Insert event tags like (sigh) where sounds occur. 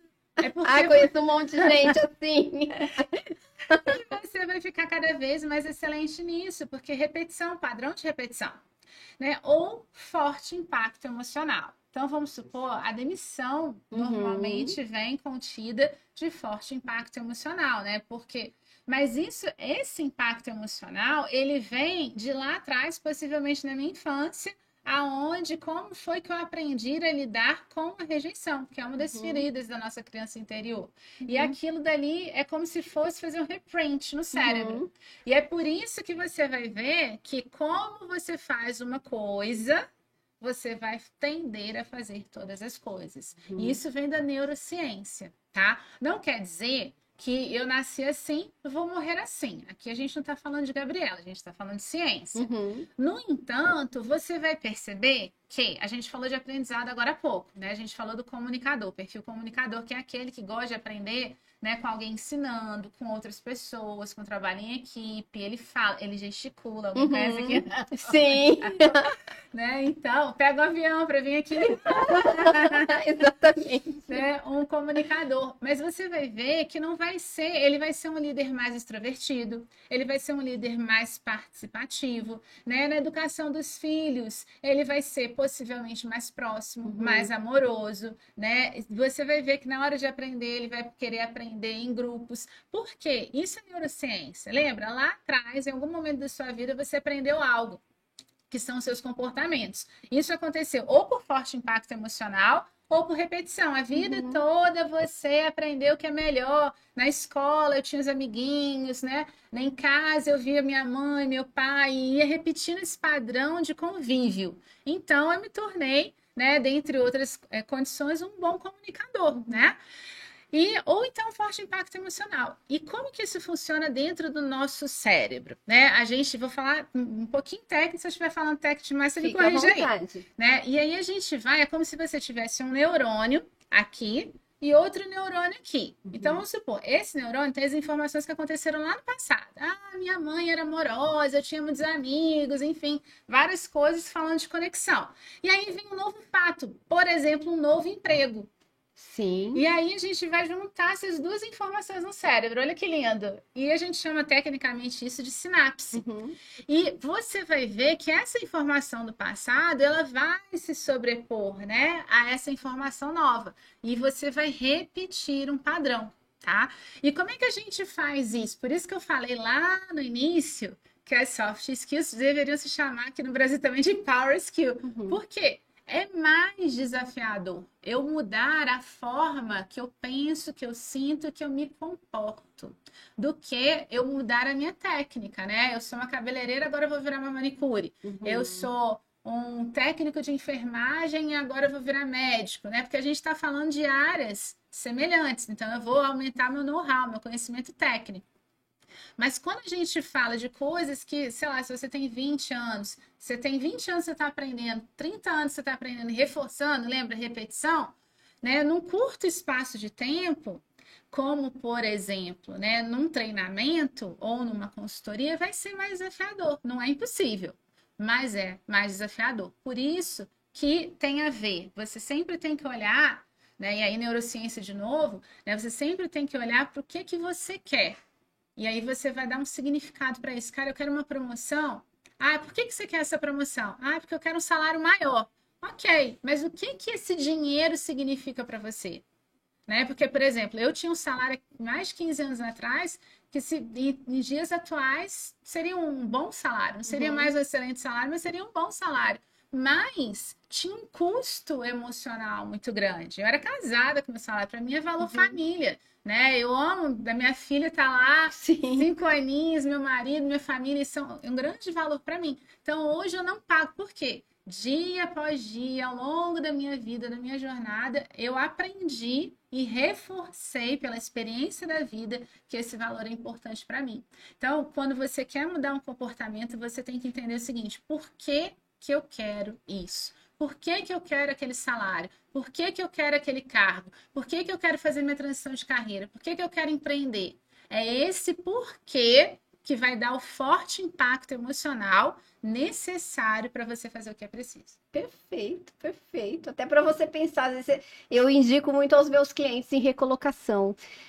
É porque ah, conheço um monte de gente assim. (laughs) e você vai ficar cada vez mais excelente nisso, porque repetição, padrão de repetição. Né? Ou forte impacto emocional. Então, vamos supor, a demissão uhum. normalmente vem contida de forte impacto emocional, né? Porque mas isso, esse impacto emocional, ele vem de lá atrás, possivelmente na minha infância, aonde, como foi que eu aprendi a lidar com a rejeição, que é uma das uhum. feridas da nossa criança interior. Uhum. E aquilo dali é como se fosse fazer um reprint no cérebro. Uhum. E é por isso que você vai ver que como você faz uma coisa você vai tender a fazer todas as coisas. Uhum. E isso vem da neurociência, tá? Não quer dizer que eu nasci assim, eu vou morrer assim. Aqui a gente não está falando de Gabriela, a gente está falando de ciência. Uhum. No entanto, você vai perceber que a gente falou de aprendizado agora há pouco, né? A gente falou do comunicador, perfil comunicador, que é aquele que gosta de aprender né, com alguém ensinando, com outras pessoas, com trabalho em equipe, ele fala, ele gesticula, alguém Uhum. conhece aqui? (laughs) Sim, (laughs) Né? Então, pega o avião para vir aqui, (laughs) exatamente. né? Um comunicador. Mas você vai ver que não vai ser, ele vai ser um líder mais extrovertido, ele vai ser um líder mais participativo, né? Na educação dos filhos, ele vai ser possivelmente mais próximo, Uhum. mais amoroso, né? Você vai ver que na hora de aprender, ele vai querer aprender em grupos. Por quê? Isso é neurociência. Lembra? Lá atrás, em algum momento da sua vida, você aprendeu algo que são seus comportamentos. Isso aconteceu ou por forte impacto emocional ou por repetição. A vida Uhum. toda você aprendeu o que é melhor. Na escola eu tinha os amiguinhos, né? Em casa eu via minha mãe, meu pai, e ia repetindo esse padrão de convívio. Então eu me tornei, né, dentre outras eh, condições, um bom comunicador, né? E, ou então forte impacto emocional. E como que isso funciona dentro do nosso cérebro? Né? A gente, vou falar um pouquinho técnico, se eu estiver falando técnico demais, você me corrige aí. Né? E aí a gente vai, é como se você tivesse um neurônio aqui e outro neurônio aqui. Uhum. Então, vamos supor, esse neurônio tem as informações que aconteceram lá no passado. Ah, minha mãe era amorosa, eu tinha muitos amigos, enfim, várias coisas falando de conexão. E aí vem um novo fato, por exemplo, um novo emprego. Sim. E aí a gente vai juntar essas duas informações no cérebro. Olha que lindo. E a gente chama tecnicamente isso de sinapse. Uhum. E você vai ver que essa informação do passado, ela vai se sobrepor, né, a essa informação nova. E você vai repetir um padrão, tá? E como é que a gente faz isso? Por isso que eu falei lá no início que as soft skills deveriam se chamar aqui no Brasil também de power skill. Uhum. Por quê? É mais desafiador eu mudar a forma que eu penso, que eu sinto, que eu me comporto, do que eu mudar a minha técnica, né? Eu sou uma cabeleireira, agora eu vou virar uma manicure. Uhum. Eu sou um técnico de enfermagem e agora eu vou virar médico, né? Porque a gente está falando de áreas semelhantes, então eu vou aumentar meu know-how, meu conhecimento técnico. Mas quando a gente fala de coisas que, sei lá, se você tem 20 anos, você tem 20 anos você está aprendendo, 30 anos você está aprendendo reforçando, lembra, repetição, né? Num curto espaço de tempo, como por exemplo, né, num treinamento ou numa consultoria, vai ser mais desafiador. Não é impossível, mas é mais desafiador. Por isso que tem a ver, você sempre tem que olhar, né? E aí, neurociência de novo, né? Você sempre tem que olhar para o que, que você quer. E aí você vai dar um significado para isso. Cara, eu quero uma promoção. Ah, por que, que você quer essa promoção? Ah, porque eu quero um salário maior. Ok, mas o que, que esse dinheiro significa para você? Né? Porque, por exemplo, eu tinha um salário mais de 15 anos atrás, que se, em, em dias atuais seria um bom salário. Não seria Uhum. mais um excelente salário, mas seria um bom salário. Mas tinha um custo emocional muito grande. Eu era casada com meu salário, para mim é valor Uhum. família. Né? Eu amo, a minha filha tá lá, (laughs) Sim. cinco aninhos, meu marido, minha família são um grande valor para mim. Então hoje eu não pago, por quê? Dia após dia, ao longo da minha vida, da minha jornada, eu aprendi e reforcei pela experiência da vida que esse valor é importante para mim. Então, quando você quer mudar um comportamento, você tem que entender o seguinte: por que, que eu quero isso? Por que, que eu quero aquele salário? Por que, que eu quero aquele cargo? Por que, que eu quero fazer minha transição de carreira? Por que, que eu quero empreender? É esse porquê que vai dar o forte impacto emocional necessário para você fazer o que é preciso. Perfeito, perfeito. Até para você pensar, eu indico muito aos meus clientes em recolocação.